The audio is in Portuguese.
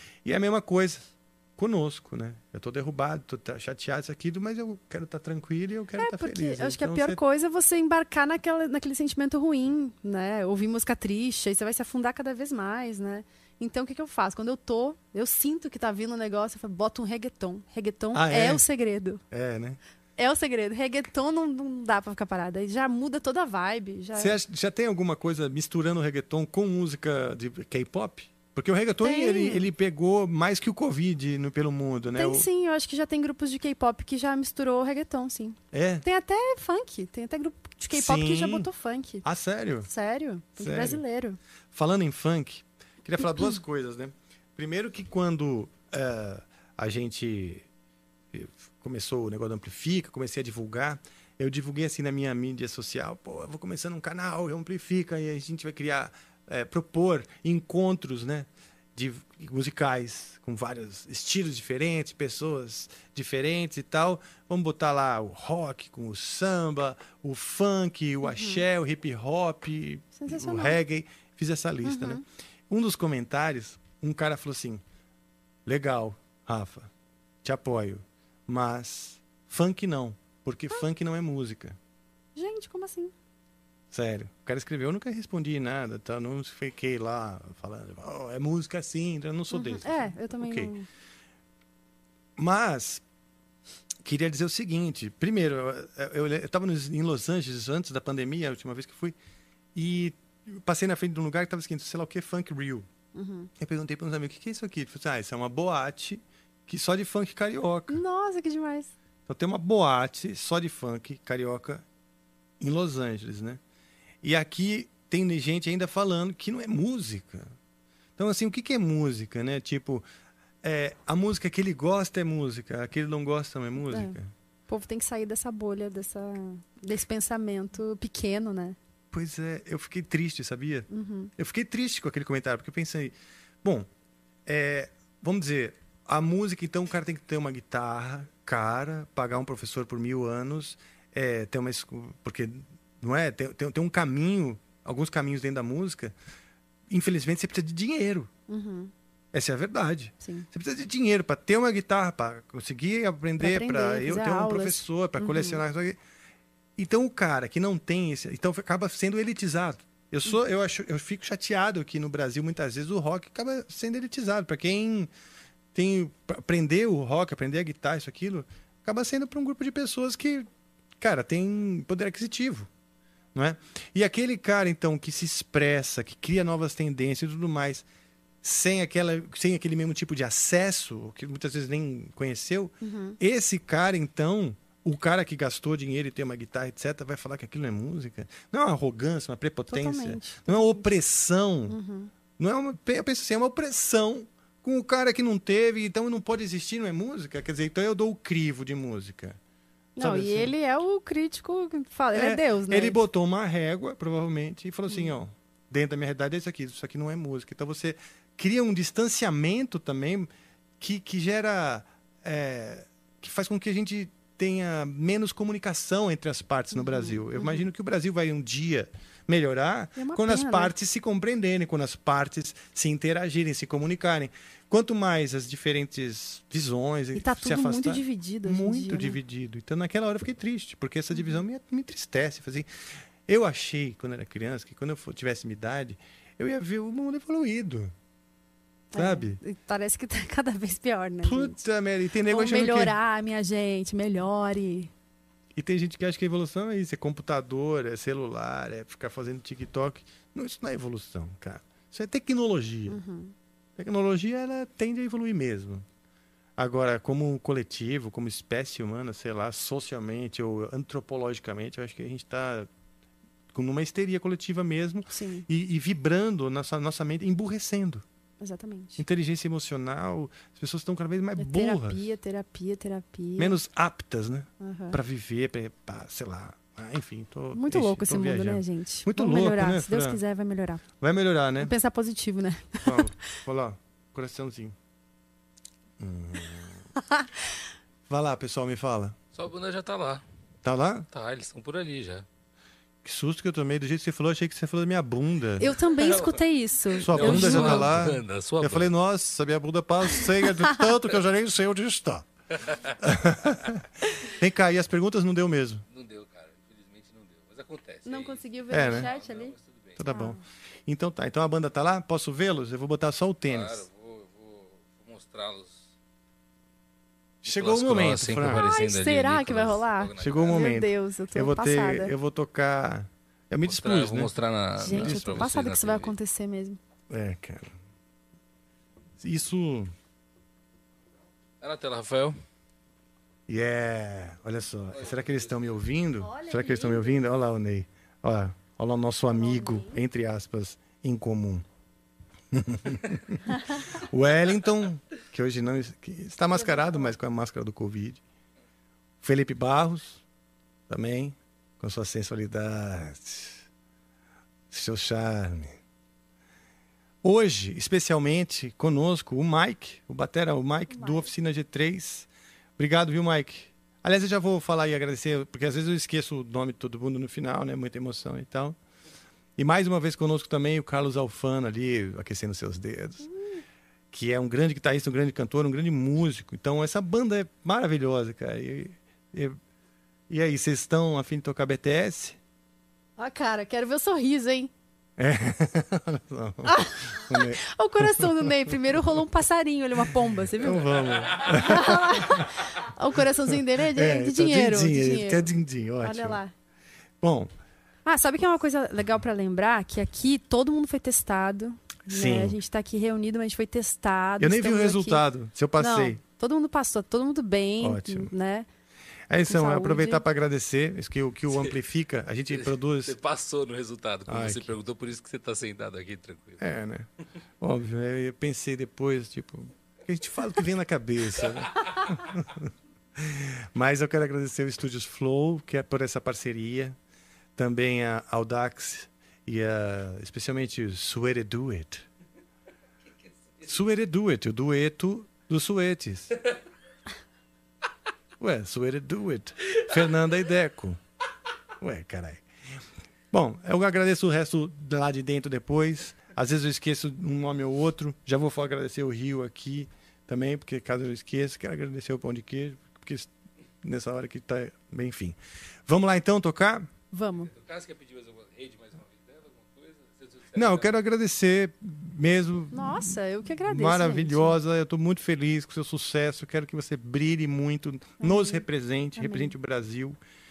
E é a mesma coisa conosco, né? Eu tô derrubado, tô tá chateado isso aqui, mas eu quero estar tranquilo e eu quero estar É, Porque feliz. acho que a Então, pior você- coisa é você embarcar naquela, naquele sentimento ruim, né? Ouvir música triste, aí você vai se afundar cada vez mais, né? Então o que, que eu faço? Quando eu tô, eu sinto que tá vindo um negócio, eu falo, boto um reggaeton. Reggaeton Ah, é? é? o segredo. É, né? É o segredo. Reggaeton não, não dá pra ficar parado. Aí já muda toda a vibe. Já... Você acha- já tem alguma coisa misturando reggaeton com música de K-pop? Porque o reggaeton ele, ele pegou mais que o Covid no, pelo mundo, né? Tem O- sim, eu acho que já tem grupos de K-pop que já misturou o reggaeton, sim. É? Tem até funk, tem até grupo de K-pop que já botou funk. Ah, sério? Sério? Sério? brasileiro. Falando em funk, queria falar duas coisas, né? Primeiro que quando eh, a gente eh, começou o negócio do Amplifica, comecei a divulgar, eu divulguei assim na minha mídia social, pô, eu vou começando um canal, eu Amplifica, e a gente vai criar, eh, propor encontros, né? De musicais com vários estilos diferentes, pessoas diferentes e tal. Vamos botar lá o rock com o samba, o funk, o axé, o hip hop, o reggae. Fiz essa lista, Uhum. né? Um dos comentários, um cara falou assim: legal, Rafa, te apoio, mas funk não, porque funk não é música. Gente, como assim? Sério. O cara escreveu, eu nunca respondi nada, tá? Não fiquei lá falando, "Oh, é música sim, eu não sou Uhum. desse. É, eu também Ok. não. Mas queria dizer o seguinte: primeiro, eu estava em Los Angeles antes da pandemia, a última vez que fui, e passei na frente de um lugar que estava escrito, sei lá o que, Funk Real. Uhum. Eu perguntei para uns amigos: o que que é isso aqui? Ele falou assim, ah, isso é uma boate que só de funk carioca. Nossa, que demais. Então tem uma boate só de funk carioca em Los Angeles, né? E aqui tem gente ainda falando que não é música. Então, assim, o que, que é música, né? Tipo, é, a música que ele gosta é música, a que ele não gosta não é música. O povo tem que sair dessa bolha, dessa, desse pensamento pequeno, né? Pois é, eu fiquei triste, sabia? Uhum. Eu fiquei triste com aquele comentário, porque eu pensei, bom, é, vamos dizer, a música, então o cara tem que ter uma guitarra cara, pagar um professor por mil anos, é, ter uma porque não é, tem, tem, tem um caminho, alguns caminhos dentro da música. Infelizmente você precisa de dinheiro. Uhum. Essa é a verdade. Sim. Você precisa de dinheiro para ter uma guitarra, para conseguir aprender, para eu ter um professor, para Uhum. colecionar. Então o cara que não tem esse, então acaba sendo elitizado. Eu sou, eu acho, eu fico chateado que no Brasil muitas vezes o rock acaba sendo elitizado para quem tem aprender o rock, aprender a guitarra, isso aquilo, acaba sendo para um grupo de pessoas que, cara, tem poder aquisitivo, não é? E aquele cara então que se expressa, que cria novas tendências e tudo mais, sem aquela, sem aquele mesmo tipo de acesso, que muitas vezes nem conheceu, Uhum. esse cara, então, o cara que gastou dinheiro e tem uma guitarra, etc., vai falar que aquilo não é música. Não é uma arrogância, uma prepotência. Totalmente, Não é uma opressão. Uhum. Não é uma, eu penso assim, é uma opressão com o cara que não teve, então não pode existir, não é música. Quer dizer, então eu dou o crivo de música. Não, Sabe e assim? ele é o crítico que fala, ele é, Deus, né? Ele botou uma régua, provavelmente, e falou Hum. assim, ó, dentro da minha realidade é isso aqui, isso aqui não é música. Então você cria um distanciamento também que, que gera... é, que faz com que a gente tenha menos comunicação entre as partes Uhum, no Brasil. Eu imagino que o Brasil vai um dia melhorar É quando as pena, né? partes se compreenderem, quando as partes se interagirem, se comunicarem. Quanto mais as diferentes visões E tá se tudo afastar, muito dividido muito dia, né? dividido. Então naquela hora eu fiquei triste, porque essa divisão me, me entristece. Assim, eu achei, quando era criança, que quando eu tivesse minha idade, eu ia ver o mundo evoluído. Sabe? E Parece que tá cada vez pior, né? Puta merda, e tem nego Vamos achando que... melhorar, minha gente, melhore. E tem gente que acha que a evolução é isso, é computador, é celular, é ficar fazendo TikTok. Não, isso não é evolução, cara. Isso é tecnologia. Uhum. Tecnologia, ela tende a evoluir mesmo. Agora, como coletivo, como espécie humana, sei lá, socialmente ou antropologicamente, eu acho que a gente está numa histeria coletiva mesmo e, e vibrando nossa, nossa mente, emburrecendo. Exatamente. Inteligência emocional, as pessoas estão cada vez mais É burras, terapia, terapia, terapia. menos aptas, né? Aham. Para viver, para, sei lá. Ah, enfim, tô. Muito ixi, louco esse tô mundo, viajando. né, gente? Muito Vamos louco, melhorar. né, Se Deus Fran? quiser, vai melhorar. Vai melhorar, né? Vamos pensar positivo, né? Vamos. Olha lá, coraçãozinho. Hum. Vai lá, pessoal, me fala. Só a banda já tá lá. Tá lá? Tá, eles estão por ali já. Que susto que eu tomei. Do jeito que você falou, achei que você falou da minha bunda. Eu também escutei isso. Sua eu bunda já tá lá. banda, sua eu banda. falei, nossa, minha bunda passeia de tanto que eu já nem sei onde está. Vem cá, e as perguntas não deu mesmo. Não deu, cara. Infelizmente não deu. Mas acontece. Não aí. conseguiu ver É, no né? chat ali? Então tá bom. Então tá, então a banda tá lá? Posso vê-los? Eu vou botar só o tênis. Claro, vou, vou, vou mostrá-los. Chegou o momento, Fran. Ai, ali, será que vai rolar? Chegou o momento. Meu Deus, eu tô eu vou passada. ter, eu vou tocar. Eu me Mostrar- dispus, vou né? mostrar na. Gente, eu tô passada que isso vai acontecer mesmo. É, cara. Isso. Tá na tela, Rafael. Yeah! Olha só. Será que eles estão me ouvindo? Será que eles estão me ouvindo? Olha lá o Ney. Olha, olha lá o nosso amigo, entre aspas, em comum. Wellington, que hoje não que está mascarado, mas com a máscara do Covid. Felipe Barros, também, com sua sensualidade, seu charme. Hoje, especialmente, conosco, o Mike, o Batera, o Mike, do Oficina G3. Obrigado, viu, Mike? Aliás, eu já vou falar e agradecer, porque às vezes eu esqueço o nome de todo mundo no final, né? Muita emoção e tal. E mais uma vez conosco também o Carlos Alfano ali, aquecendo seus dedos. Que é um grande guitarrista, um grande cantor, um grande músico. Então, essa banda é maravilhosa, cara. E, e, e aí, vocês estão a fim de tocar BTS? Ó, cara, quero ver o sorriso, hein? É. Não. O Ney- Olha o coração do Ney. Primeiro rolou um passarinho ali, uma pomba, você viu? Então vamos. O coraçãozinho dele é de, É, de dinheiro. de din-din, dinheiro. quer din-din, ótimo. Olha lá. Bom, Ah, sabe que é uma coisa legal pra lembrar? Que aqui todo mundo foi testado. Sim. Né? A gente tá aqui reunido, mas a gente foi testado. eu nem vi o estamos aqui- resultado, se eu passei. Não, todo mundo passou, todo mundo bem, Ótimo. né? É isso, Com é aproveitar para agradecer isso que, o- que o Amplifica, a gente produz. Você passou no resultado, como Ai, você que- perguntou, por isso que você tá sentado aqui tranquilo. É, né? Óbvio, né? eu pensei depois, tipo, a gente fala o que vem na cabeça. né? Mas eu quero agradecer o Estúdios Flow, que é por essa parceria, também a Audax e a, especialmente o Suete Do It. Suete Do It, o dueto dos suetes. Ué, It. Fernanda e Deco. Ué, caralho. Bom, eu agradeço o resto lá de dentro depois. Às vezes eu esqueço um nome ou outro. Já vou agradecer o Rio aqui também, porque caso eu esqueça, quero agradecer o Pão de Queijo, porque nessa hora que tá. Bem, enfim. Vamos lá então tocar? Vamos. No caso, quer pedir mais alguma rede, mais uma dela, alguma coisa? Não, eu quero agradecer mesmo. Nossa, eu que agradeço. Maravilhosa, eu estou muito feliz com o seu sucesso. Eu quero que você brilhe muito, nos represente, Amém. represente o Brasil